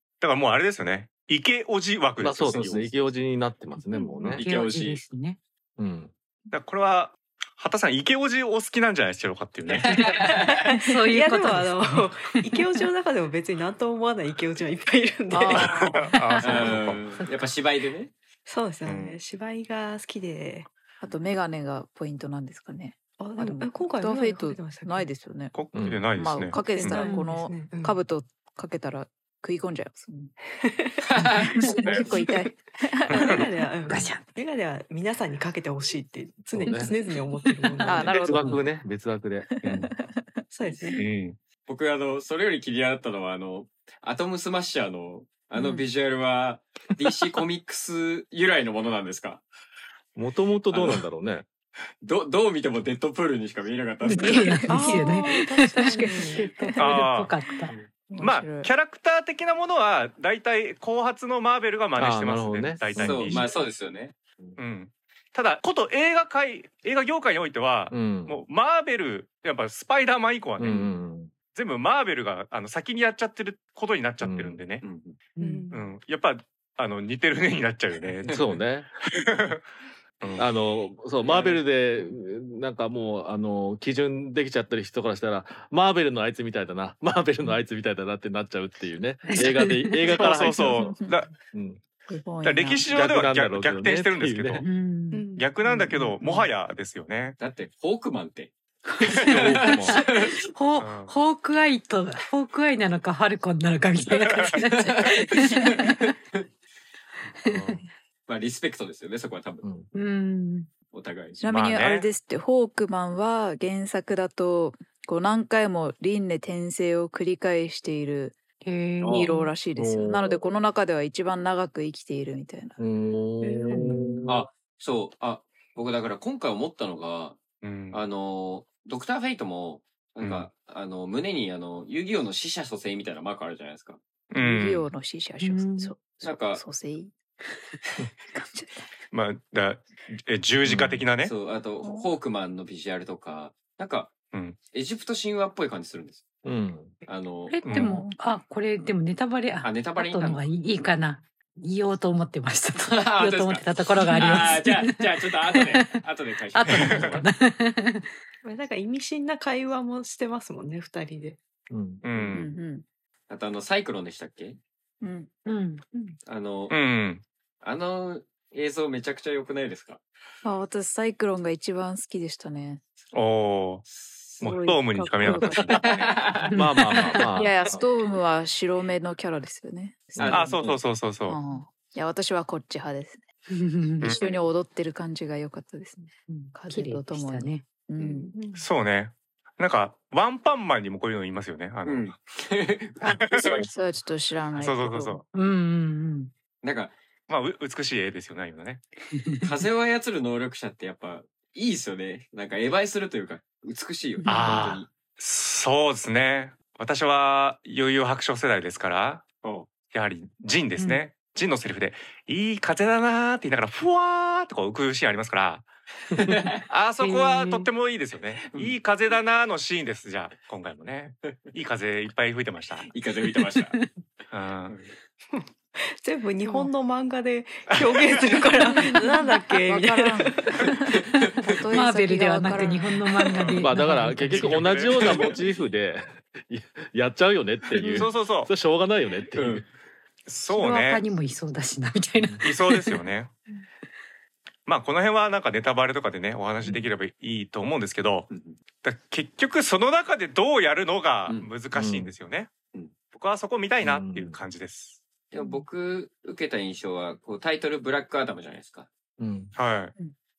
だからもうあれですよね。池おじ枠でまあすよ、そう ですね。イケオジになってますね、もうねイ。ケ行オ事ジですね。うん。だからこれは、畑さん、池おじお好きなんじゃないでしょうかっていうね。 そういいうやこでともあです。の池オジの中でも別に何とも思わない池オジはいっぱいいるんであ ああ、そうかそうかうんやっぱ芝居でね。そうですよね、うん芝居が好きであとメガネがポイントなんですかね。ああでもえ今回ドはクターフェイトないですすよね。コックでないでますあね。かけてたらうんこの兜かけたら食い込んじゃいます。 結構痛い。メガネは、うんガシャンメガネは皆さんにかけてほしいって常に、そう常々思ってるものあななのでるほ別ど枠ね、別枠で。うんそうですうねん。僕あの、それより気になったのはあの、アトムスマッシャーのあうのんビジュアルは DC コミックス由来のものなんですかもともとどうなんだろうね。ど、どう見てもデッドプールにしか見えなかったんですけそどうな。んですよね。あー確確かかに。にっぽかった。まあ、キ面白いャラクター的なものは、大体、後発のマーベルが真似してまあーなるすほどね。ね大体そう、に。まあそうですよね。うん。ただ、こと映画界、映画業界においては、うん。もうマーベル、やっぱスパイダーマン以降はうんね、うん全部マーベルがあの先にやっちゃってることになっちゃってるんでねう。んうんうん。やっぱ、あの、似てるねになっちゃうよね。うんそうね。うんあの、そう、マーベルで、なんかもう、あの、基準できちゃってる人からしたら、マーベルのあいつみたいだな、マーベルのあいつみたいだなってなっちゃうっていうね。映画で、映画から入そうっちゃう。そう そう。だだかうんすごいなら歴史上では逆逆逆なんだろうけどね転してるんですけどっていう、うん逆なんだけど、もはやですよね。だって、フォークマンって。ホうんーホークアイとホークアイなのかファルコンなのかみたいな感じになっちゃう。 まあリスペクトですよね、そこは多分。うんうん。お互い。ちなみにまあねあれですって、ホークマンは原作だとこう何回も輪廻転生を繰り返しているへえ。ヒーローらしいですおよ。ーなのでこの中では一番長く生きているみたいな。うん。あそう、あ、僕だから今回思ったのが、うんあの、ドクター・フェイトも、なんか、あの、胸にあの、遊戯王の死者蘇生みたいなマークあるじゃないですか。うユギオんの死者うんそうなんか蘇生。まあだえ十字架的なね。そう、あと、ホークマンのビジュアルとか、なんか、うんエジプト神話っぽい感じするんです。うん。あのこ、れでも、あこれでもネタバレああネタバレに後なのる方がいいいいかな言おうと思ってましあた言おうと思ってたところがあります。ーじゃあ、 じゃあ、ちょっと後で、後で会社あとの方かな。なんか意味深な会話もしてますもんね二人でうん。う。うんん あと、あの、サイクロンでしたっけうんうん。うん。あの、うん。あの映像めちゃくちゃ良くないで すかあ私サイクロンが一番好きでしたね。おおー。もうストームにしか見なかったですね。まあまあまあまあ。 いやいやストームは白目のキャラですよね。あそうそうそうそうそう。うんいや私はこっち派ですね。うん一緒に踊ってる感じが良かったですね。綺風麗とでとしもたに。ね。ううんん。そうね。なんかワンパンマンにもこういうのいますよね。あうのん。 それはちょっと知らないけそうそど。うそうそう。うんうんなんか、 まあう美しい絵ですよね今ね。風を操る能力者ってやっぱ、いいですよね。なんか、エヴァイするというか、美しいよね。あそうですね。私は余裕白書世代ですから、本当に。やはりジンですね。ジンのセリフで「いい風だな」って言いながらふわーってこう浮くシーンありますからあそこはとってもいいですよね。うんいい風だなのシーンですじゃあ今回もねいい風いっぱい吹いてました。いい風吹いてました。 うん全部日本の漫画で表現するから、なんだっけわみたかい らん。な。例えマーベルでは先がわなからくん日本の漫画で。 まあだから結局同じようなモチーフでややっちゃうよねっていう。そうそうそうそ。れしょうがないよねっていう。そうヒロアカね。にもいそうだしなみたいな。理想ですよね。まあこの辺はなんかネタバレとかでねお話できればいいと思うんですけど、だから結局その中でどうやるのが難しいんですよね。うんうん僕はそこ見たいなっていう感じです。でも僕、受けた印象は、こう、タイトルブラックアダムじゃないですか。うん。はい。